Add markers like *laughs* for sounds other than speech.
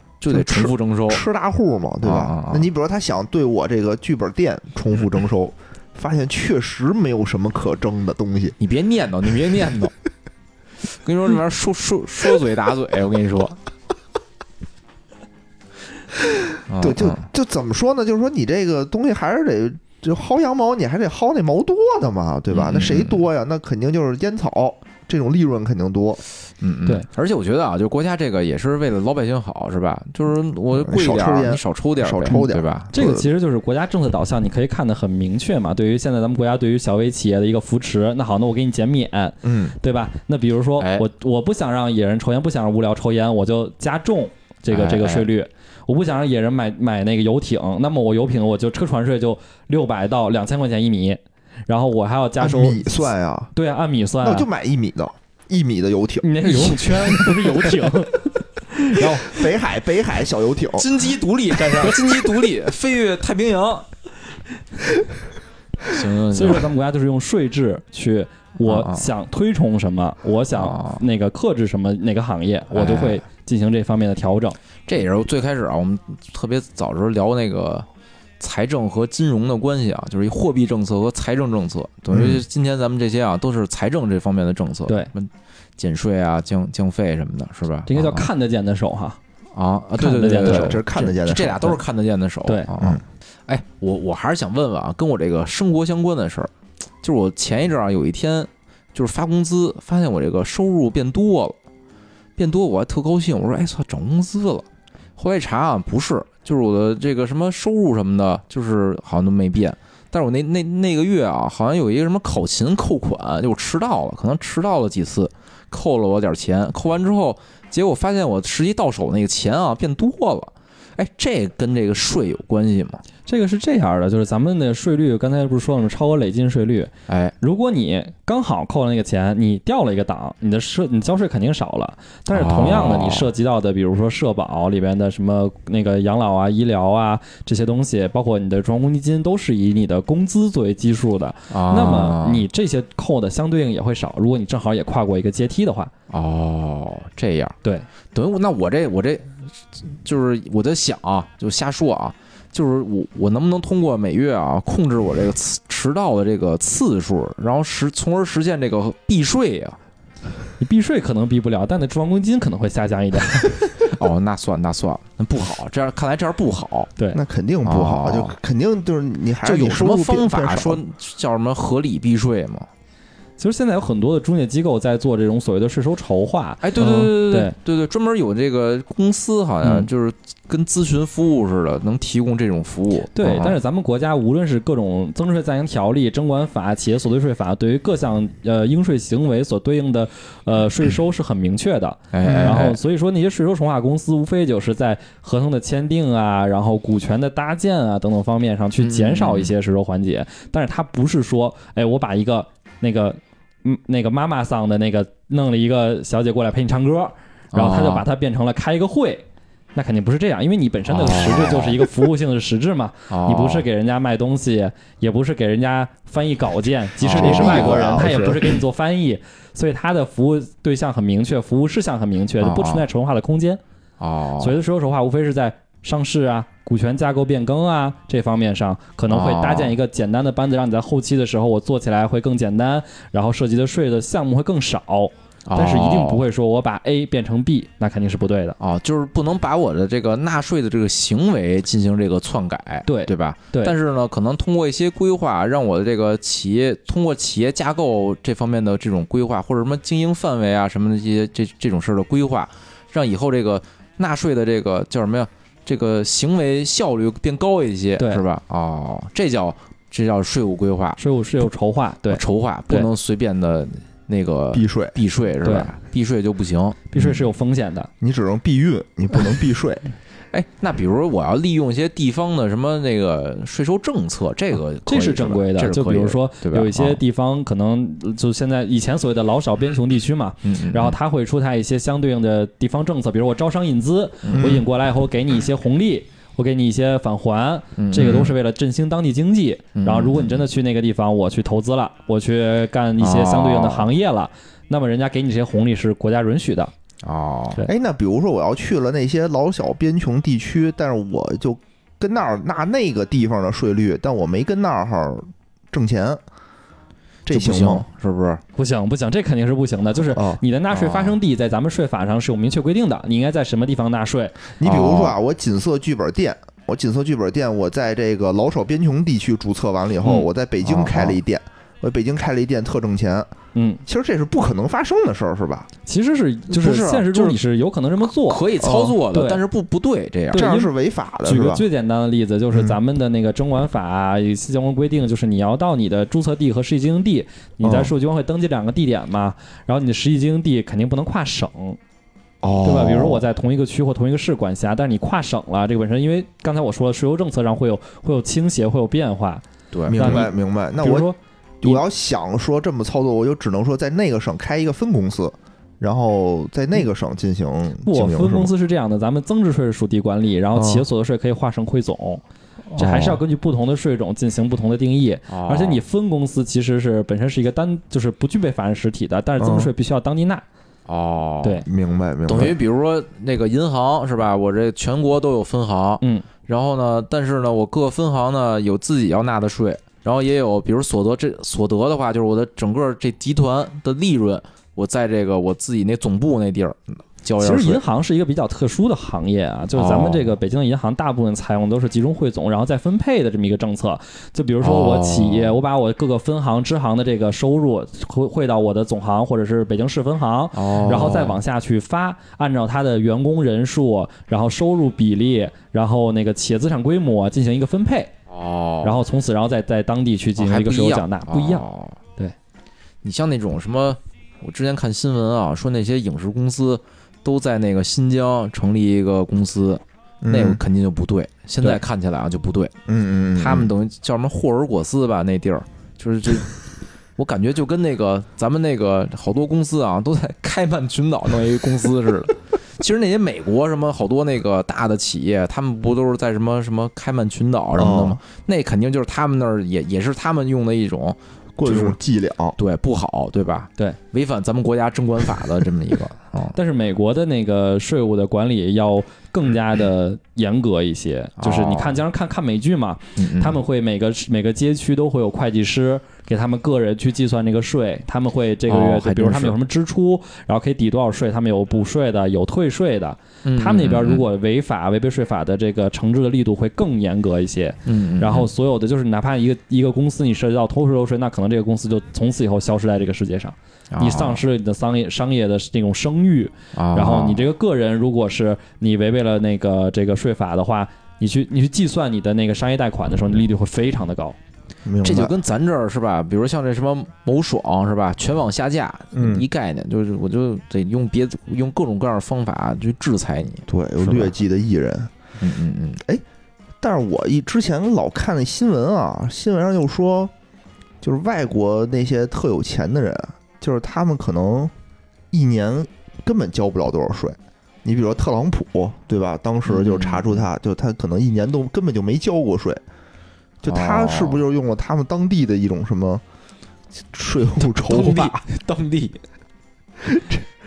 就得就吃重复征收。吃大户嘛，对吧？啊啊啊那你比如说他想对我这个剧本店重复征 *laughs* 收，发现确实没有什么可争的东西，你别念叨，你别念 *laughs* 叨。跟你说，这玩意儿说说说嘴打嘴，*laughs* 我跟你说。嗯对，就嗯就怎么说呢？就是说你这个东西还是得。就薅羊毛，你还得薅那毛多的嘛，对吧嗯？那谁嗯多呀？那肯定就是烟草这种利润肯定多，嗯嗯，对。而且我觉得啊，就国家这个也是为了老百姓好，是吧？就是我贵一嗯少点抽儿，烟你少抽点儿呗，少抽点儿对吧？这呃个其实就是国家政策导向，你可以看得很明确嘛。对于现在咱们国家对于小微企业的一个扶持，那好，那我给你减免，嗯，对吧？那比如说哎我我不想让野人抽烟，不想让无聊抽烟，我就加重这个哎这个税率。我不想让野人买买那个游艇，那么我游艇我就车船税就六百到两千块钱一米，然后我还要加按收米算呀，对啊，按米算那啊、我就买一米的，一米的游艇，你那是游泳 *laughs* 圈，不是游艇。然后北海北海小游艇，金鸡独立，干 *laughs* 上金鸡独立，飞越太平 *laughs* 洋。行行所以说，行，咱们国家就是用税制去，嗯啊啊我想推崇什么，我啊哎想那个克制什么哪个行业，我就会进行这方面的调整。这也是最开始啊，我们特别早时候聊那个财政和金融的关系啊，就是一货币政策和财政政策，等于嗯今天咱们这些啊都是财政这方面的政策，对什么减税啊、降降费什么的，是吧？这应该叫啊看得见的手哈。啊啊，对对看得对见对对的手，这是看得见的这俩手都是看得见的手。对啊嗯哎，我我还是想问问啊，跟我这个生活相关的事儿，就是我前一阵儿啊，有一天就是发工资，发现我这个收入变多了，变多我还特高兴，我说哎操，涨工资了。后来一查啊，不是，就是我的这个什么收入什么的，就是好像都没变。但是我那那那个月啊，好像有一个什么考勤扣款，就我迟到了，可能迟到了几次，扣了我点儿钱。扣完之后，结果发现我实际到手那个钱啊变多了。哎，这跟这个税有关系吗？这个是这样的，就是咱们的税率，刚才不是说了吗？超额累进税率，哎，如果你刚好扣了那个钱，你掉了一个档，你的社你交税肯定少了。但是同样的，哦你涉及到的，比如说社保里边的什么那个养老啊、医疗啊这些东西，包括你的主劳公积金，都是以你的工资作为基数的。啊那么你这些扣的相对应也会少。如果你正好也跨过一个阶梯的话，哦，这样对，等于我那我这我这就是我在想啊，就瞎说啊，就是我我能不能通过每月啊控制我这个次迟到的这个次数，然后实从而实现这个避税呀、你避税可能避不了，但你的主劳公积金可能会下降一点。 *laughs* 哦，那算那算，那不好，这样看来这样不好。对，那肯定不好，哦就肯定就是你还就是有你什收么入方变法变少说叫什么合理避税吗？其实现在有很多的中介机构在做这种所谓的税收筹划。哎，对对嗯对对对对对，专门有这个公司，好像嗯就是跟咨询服务似的，能提供这种服务。对啊，但是咱们国家无论是各种增值税暂行条例、征管法、企业所得税法，对于各项呃应税行为所对应的呃税收是很明确的。哎，哎然后，哎所以说那些税收重划公司，无非就是在合同的签订啊，然后股权的搭建啊等等方面上去减少一些税收环节，但是它不是说，哎，我把一个那个嗯那个妈妈桑的那个弄了一个小姐过来陪你唱歌，然后他就啊把它变成了开一个会。那肯定不是这样，因为你本身的实质就是一个服务性的实质嘛，哦你不是给人家卖东西，也不是给人家翻译稿件，即使你是外国人，哦他也是不是给你做翻译，所以他的服务对象很明确，服务事项很明确，哦就不存在重化的空间。哦，所谓的说实话，无非是在上市啊、股权架构变更啊这方面上，可能会搭建一个简单的班子，让你在后期的时候我做起来会更简单，然后涉及的税的项目会更少。但是一定不会会说我把 A 变成 B，那肯定是不对的。哦，就是不能把我的这个纳税的这个行为进行这个篡改，对对吧？对但是呢，可能通过一些规划，让我的这个企业通过企业架构这方面的这种规划，或者什么经营范围啊什么的这些这这种事儿的规划，让以后这个纳税的这个叫什么呀？这个行为效率变高一些，对是吧？哦，这叫这叫税务规划，税务税务筹划，对，筹划不对能随便的那个避税，避税是吧？避税就不行。避税是有风险的。你只能避孕，你不能避 *laughs* 税。哎，那比如我要利用一些地方的什么那个税收政策，这个可以这是正规吧的，这是就可以比如说对吧有一些啊地方可能呃就现在以前所谓的老少边穷地区嘛，嗯嗯然后它会出台一些相对应的地方政策，比如我招商引资，嗯我引过来以后给你一些红利，我给你一些返还，嗯这个都是为了振兴当地经济。嗯然后如果你真的去那个地方，我去投资了，我去干一些相对应的行业啊了，那么人家给你这些红利是国家允许的。哦，对哎，那比如说我要去了那些老小边穷地区，但是我就跟那儿纳那个地方的税率，但我没跟那儿挣钱，这不行吗行？是不是？不行不行，这肯定是不行的。就是啊，你的纳税发生地在咱们税法上是有明确规定啊的，你应该在什么地方纳税。你比如说哦啊，我锦瑟剧本店，我锦瑟剧本店，我在这个老少边穷地区注册完了以后，嗯哦我在北京开了一店，我在北京开了一店特挣钱，嗯，其实这是不可能发生的事儿，是吧？其实是就不是是啊现实就中是你是有可能这么做。可以操作的，对但是不不哦对，啊这样对这样因为是违法的，举是个吧？最简单的例子，就是嗯咱们的那个征管法啊有相关规定，就是你要到你的注册地和实际经营地，你在嗯税务局会登记两个地点嘛，然后你的实际经营地肯定不能跨省，哦对吧？比如说我在同一个区或同一个市管辖，但是你跨省了，这个本身因为刚才我说了，税收政策上会有会有倾斜，会有变化。对明那白明白，那比如我说我要想说这么操作，我就只能说在那个省开一个分公司，然后在那个省进行不，经营，分是公吗？司是这样的，咱们增值税是属地管理，然后企业哦所得税可以划省汇总，这还是要根据不同的税种进行不同的定义。哦而且你分公司其实是本身是一个单，就是不具备法人实体的，但嗯是增值税必须要当地纳。哦，对，明白明白，等于比如说那个银行是吧？我这全国都有分行，嗯，然后呢，但是呢，我各分行呢有自己要纳的税，然后也有比如所得这所得的话，就是我的整个这集团的利润，我在这个我自己那总部那地儿嗯交一下其实税银行是一个比较特殊的行业啊，就是咱们这个北京的银行大部分采用都是集中汇总，然后再分配的这么一个政策。就比如说我企业，哦我把我各个分行、支行的这个收入汇汇到我的总行或者是北京市分行，哦，然后再往下去发，按照它的员工人数，然后收入比例，然后那个企业资产规模进行一个分配，哦，然后从此然后再在当地去哦进行还一个不税一务样缴纳，不一样。哦对，你像那种什么，我之前看新闻啊，说那些影视公司都在那个新疆成立一个公司，嗯那个肯定就不对。现在对看起来啊就不对，嗯嗯嗯，他们等于叫什么霍尔果斯吧，那地儿 *laughs* 就是这。我感觉就跟那个咱们那个好多公司啊，都在开曼群岛弄一公司似的。 *laughs* 其实那些美国什么好多那个大的企业，他们不都是在什么什么开曼群岛什么的吗？哦那肯定就是他们那儿也也是他们用的一种各就是种伎俩，对不好，对吧？对，违反咱们国家征管法的这么一个啊，但是美国的那个税务的管理要更加的严格一些，就是你看，经常看看美剧嘛，哦嗯他们会每个每个街区都会有会计师给他们个人去计算这个税，他们会这个哦月还就比如真他们有是什么支出，然后可以抵多少税，他们有补税的，有退税的。嗯他们那边如果违法违背税法的这个惩治的力度会更严格一些，嗯，嗯然后所有的就是哪怕一个一个公司你涉及到偷税漏税，那可能这个公司就从此以后消失在这个世界上，哦你丧，失了你的商业商业的这种声誉，啊然后你这个个人，如果是你违背了那个这个税法的话，你去你去计算你的那个商业贷款的时候，你利率会非常的高。明白这就跟咱这儿是吧？比如像这什么某爽是吧，全网下架，嗯一概念就是我就得用别用各种各样的方法去制裁你，对有是吧劣迹的艺人。嗯嗯嗯，但是我一之前老看那新闻啊，新闻上又说，就是外国那些特有钱的人，就是他们可能一年根本交不了多少税。你比如说特朗普，对吧？当时就查出他，就他可能一年都根本就没交过税，就他哦是不是就是用了他们当地的一种什么税务筹当地划？当地